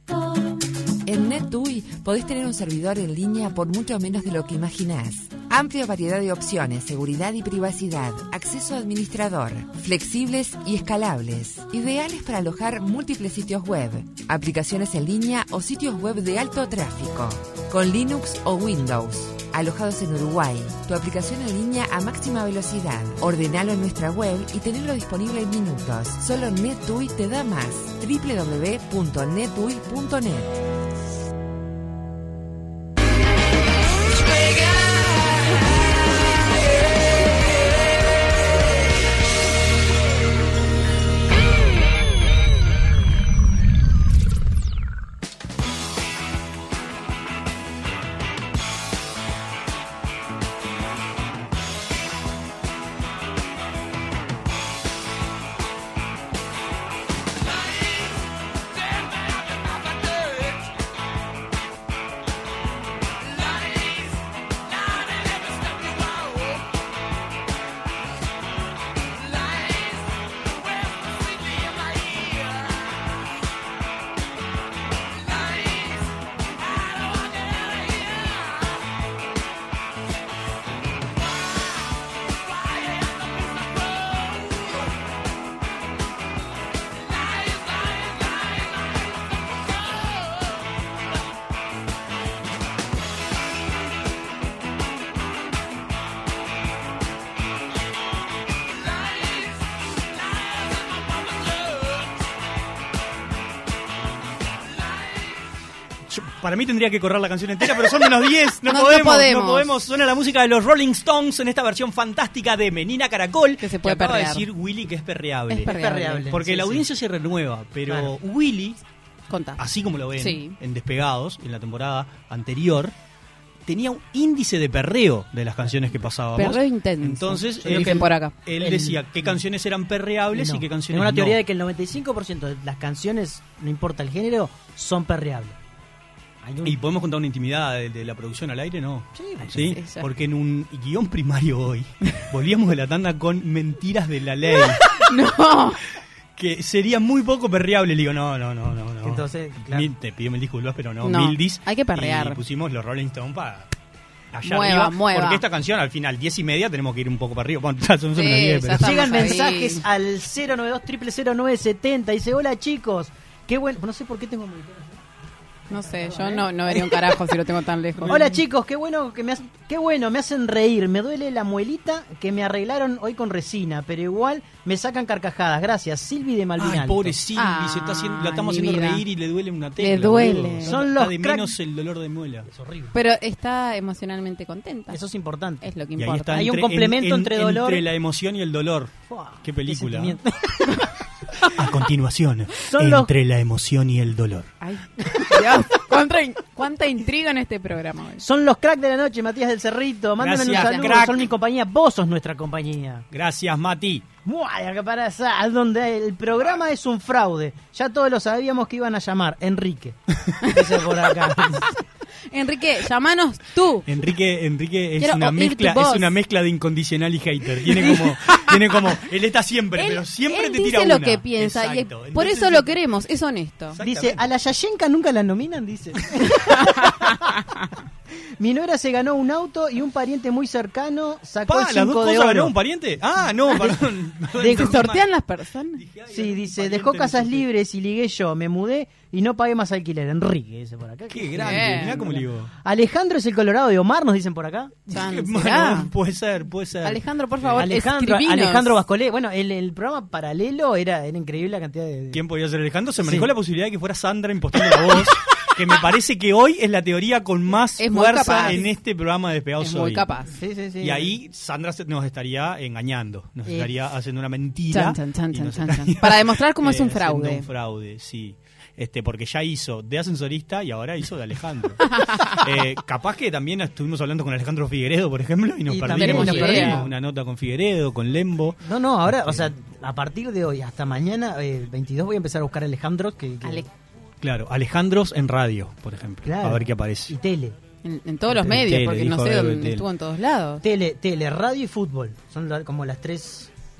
En NetUI podés tener un servidor en línea por mucho menos de lo que imaginás. Amplia variedad de opciones, seguridad y privacidad, acceso a administrador, flexibles y escalables, ideales para alojar múltiples sitios web, aplicaciones en línea o sitios web de alto tráfico, con Linux o Windows. Alojados en Uruguay, tu aplicación en línea a máxima velocidad. Ordenalo en nuestra web y tenerlo disponible en minutos. Solo NetUI te da más. www.netui.net Yo- para mí tendría que correr la canción entera, pero son menos 10. No, No, no podemos, no podemos. podemos. Suena la música de los Rolling Stones en esta versión fantástica de Menina Caracol. Que se puede acaba de perrear. decir Willy que es perreable. Es perreable. Es perreable, Porque sí, la sí. audiencia se renueva, pero Claro. Willy, Contá. así como lo ven Sí. en Despegados, en la temporada anterior, tenía un índice de perreo de las canciones que pasábamos. Perreo intenso. Entonces, Yo dije por acá. él El- Mm. decía qué canciones eran perreables No. y qué canciones Tengo una no. teoría de que el 95% de las canciones, no importa el género, son perreables. Hay un- ¿Y podemos contar una intimidad de, de la producción al aire? No. Sí, sí, sí. porque en un guión primario hoy volvíamos de la tanda con mentiras de la ley. no. Que sería muy poco perreable. Le digo, no, no, no, no. no. Entonces, Mil- te pido mil disculpas, pero no. No, Mildis. hay que perrear. Y pusimos los Rolling Stones para. Allá Mueva, arriba, mueva. Porque esta canción al final, diez y media, tenemos que ir un poco para arriba. Bueno, ya son son Sí, las diez, pero- Llegan mensajes al 092 00970 Dice, hola chicos, qué bueno. No sé por qué tengo el monitor. No sé, yo no, no vería un carajo si lo tengo tan lejos. Hola chicos, qué bueno que me hacen, qué bueno, me hacen reír. Me duele la muelita que me arreglaron hoy con resina, pero igual me sacan carcajadas. Gracias, Silvi de Malvinal. Ay, pobre Silvi, se está haciendo- la estamos mi haciendo vida. reír y le duele una tecla. duele. boludo. Son Está los de crack- menos el dolor de muela. Es horrible. Pero está emocionalmente contenta. Eso es importante. Es lo que Y ahí importa. está entre- en- en- Entre la emoción y el dolor. Qué película. ¿eh? A continuación, Son los- entre la emoción y el dolor. Ay, Dios, cuánta, in- cuánta intriga en este programa hoy. Son los cracks de la noche, Matías del Cerrito. Mándenme un Gracias, saludo. crack. Son mi compañía. Vos sos nuestra compañía. Gracias, Mati. Buah, la caparazá, Donde el programa es un fraude. Ya todos lo sabíamos que iban a llamar. Enrique. Dice por acá. Enrique, llamanos tú. Enrique, Enrique es Quiero una oír mezcla, tu voz. es una mezcla de incondicional y hater. Tiene como, tiene como, él está siempre, pero siempre Él te tira dice lo una. que piensa y Exacto. por Entonces, eso lo queremos, es honesto. Dice, a la Yashenka nunca la nominan, dice. Mi nuera se ganó un auto y un pariente muy cercano sacó Pa, el las 5 dos de cosas oro. ganó un pariente. Ah, no, perdón. ¿Se sortean las personas? Sí, dice, dejó casas libres y ligué yo, me mudé y no pagué más alquiler. Enrique, dice por acá. Qué grande, mirá cómo ligó. Alejandro es el Colorado de Omar, nos dicen por acá. Qué Chan, malo, ¿será? puede ser, puede ser. Alejandro, por favor, Alejandro, escribinos. Alejandro Vascolé. Bueno, el, el programa paralelo era, era increíble la cantidad de... ¿Quién podía ser Alejandro? Se manejó la posibilidad de que fuera Sandra impostando la voz, que me parece que hoy es la teoría con más Es muy capaz. fuerza en este programa de Despegado Es muy Soy. capaz. Sí, sí, sí. Y ahí Sandra se- nos estaría engañando, nos Eh. estaría haciendo una mentira. Chan, chan, chan, y chan, nos chan, estaría, chan. Para demostrar cómo es un haciendo fraude. Un fraude, sí. Este, porque ya hizo de ascensorista y ahora hizo de Alejandro. Eh, capaz que también estuvimos hablando con Alejandro Figueredo, por ejemplo, y nos Y también perdimos. nos perdimos. Una nota con Figueredo, con Lembo. Eh. No, no, ahora, o sea, a partir de hoy hasta mañana, eh, 22, voy a empezar a buscar Alejandro. Que, que- Claro, Alejandros en radio, por ejemplo. Claro. A ver qué aparece. Y tele. En, en todos los medios, Tele, porque no dijo sé algo de dónde tele. estuvo en todos lados. Tele, tele, radio y fútbol. Son la- como las tres.